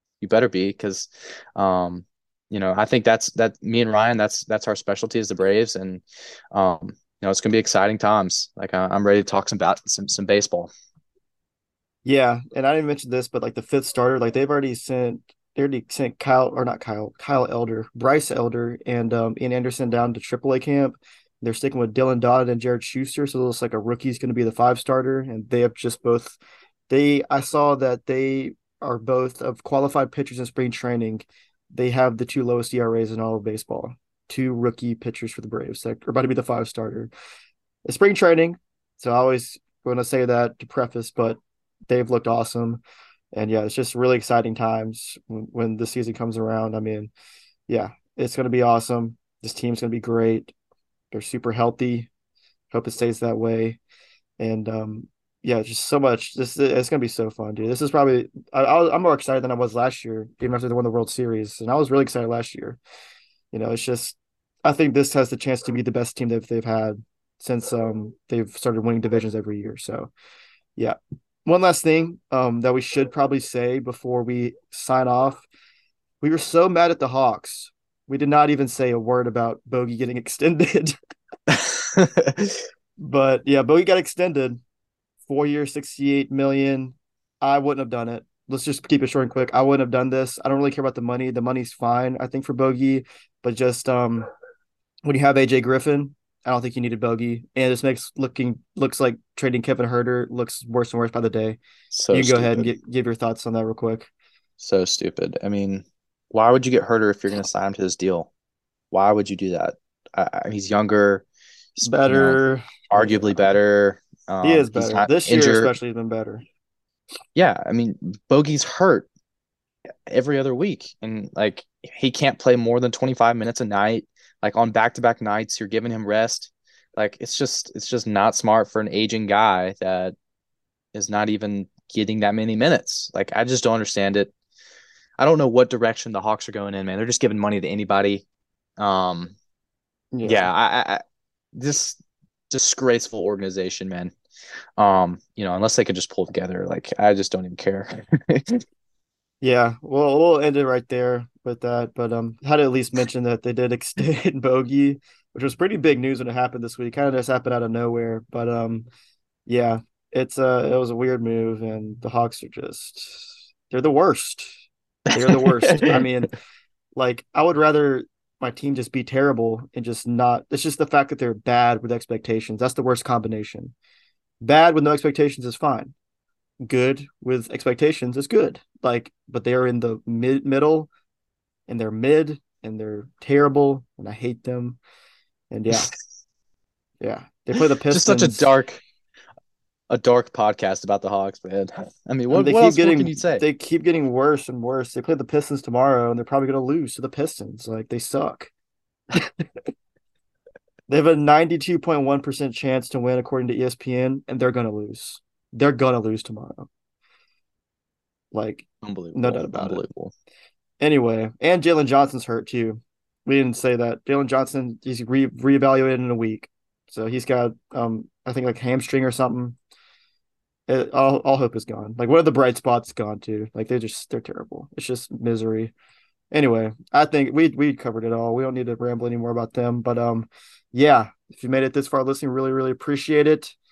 you better be, because, um, you know, I think that's that. Me and Ryan, that's that's our specialty is the Braves, and um, you know, it's gonna be exciting times. Like I'm ready to talk some about some some baseball. Yeah, and I didn't mention this, but like the fifth starter, like they've already sent they already sent Kyle or not Kyle, Kyle Elder, Bryce Elder, and um, Ian Anderson down to AAA camp. They're sticking with Dylan Dodd and Jared Schuster, so it looks like a rookie's going to be the five starter, and they have just both. They I saw that they are both of qualified pitchers in spring training. They have the two lowest ERAs in all of baseball two rookie pitchers for the Braves that are about to be the five starter. It's spring training, so I always want to say that to preface, but they've looked awesome. And yeah, it's just really exciting times when, when the season comes around. I mean, yeah, it's going to be awesome. This team's going to be great. They're super healthy. Hope it stays that way. And um, yeah, just so much. This it's gonna be so fun, dude. This is probably I, am more excited than I was last year, even after they won the World Series, and I was really excited last year. You know, it's just I think this has the chance to be the best team that they've had since um they've started winning divisions every year. So, yeah. One last thing um that we should probably say before we sign off. We were so mad at the Hawks. We did not even say a word about Bogey getting extended. but yeah, Bogey got extended four years, 68 million. I wouldn't have done it. Let's just keep it short and quick. I wouldn't have done this. I don't really care about the money. The money's fine, I think, for Bogey, but just um when you have AJ Griffin, I don't think you needed Bogey. And this makes looking looks like trading Kevin Huerter looks worse and worse by the day. So you can go ahead and get, give your thoughts on that real quick. So stupid. I mean, why would you get Huerter if you're going to sign him to this deal? Why would you do that? Uh, he's younger, he's better, you know, arguably better. Um, he is better. This year, especially, has been better. Yeah, I mean, Bogey's hurt every other week, and like he can't play more than 25 minutes a night. Like on back to back nights, you're giving him rest. Like it's just it's just not smart for an aging guy that is not even getting that many minutes. Like I just don't understand it. I don't know what direction the Hawks are going in, man. They're just giving money to anybody. Um, yeah, yeah I, I, this disgraceful organization, man. Um, you know, unless they could just pull together, like I just don't even care. yeah, well, we'll end it right there with that. But um, had to at least mention that they did extend Bogey, which was pretty big news when it happened this week. Kind of just happened out of nowhere, but um, yeah, it's uh, it was a weird move, and the Hawks are just they're the worst. They're the worst. I mean, like I would rather my team just be terrible and just not. It's just the fact that they're bad with expectations. That's the worst combination. Bad with no expectations is fine. Good with expectations is good. Like, but they are in the mid middle, and they're mid, and they're terrible, and I hate them. And yeah, yeah, they play the Pistons. Just such a dark, a dark podcast about the Hawks, man. I mean, what, they what keep else getting, can you say? They keep getting worse and worse. They play the Pistons tomorrow, and they're probably going to lose to the Pistons. Like they suck. they have a ninety-two point one percent chance to win, according to ESPN, and they're going to lose. They're going to lose tomorrow. Like unbelievable, no doubt about unbelievable. it. Anyway, and Jalen Johnson's hurt too. We didn't say that. Jalen Johnson he's re reevaluated in a week, so he's got um I think like hamstring or something it, all, all hope is gone. Like what are the bright spots gone to? Like they're just they're terrible. It's just misery. Anyway, I think we we covered it all. We don't need to ramble anymore about them. But um, yeah, if you made it this far listening, really really appreciate it.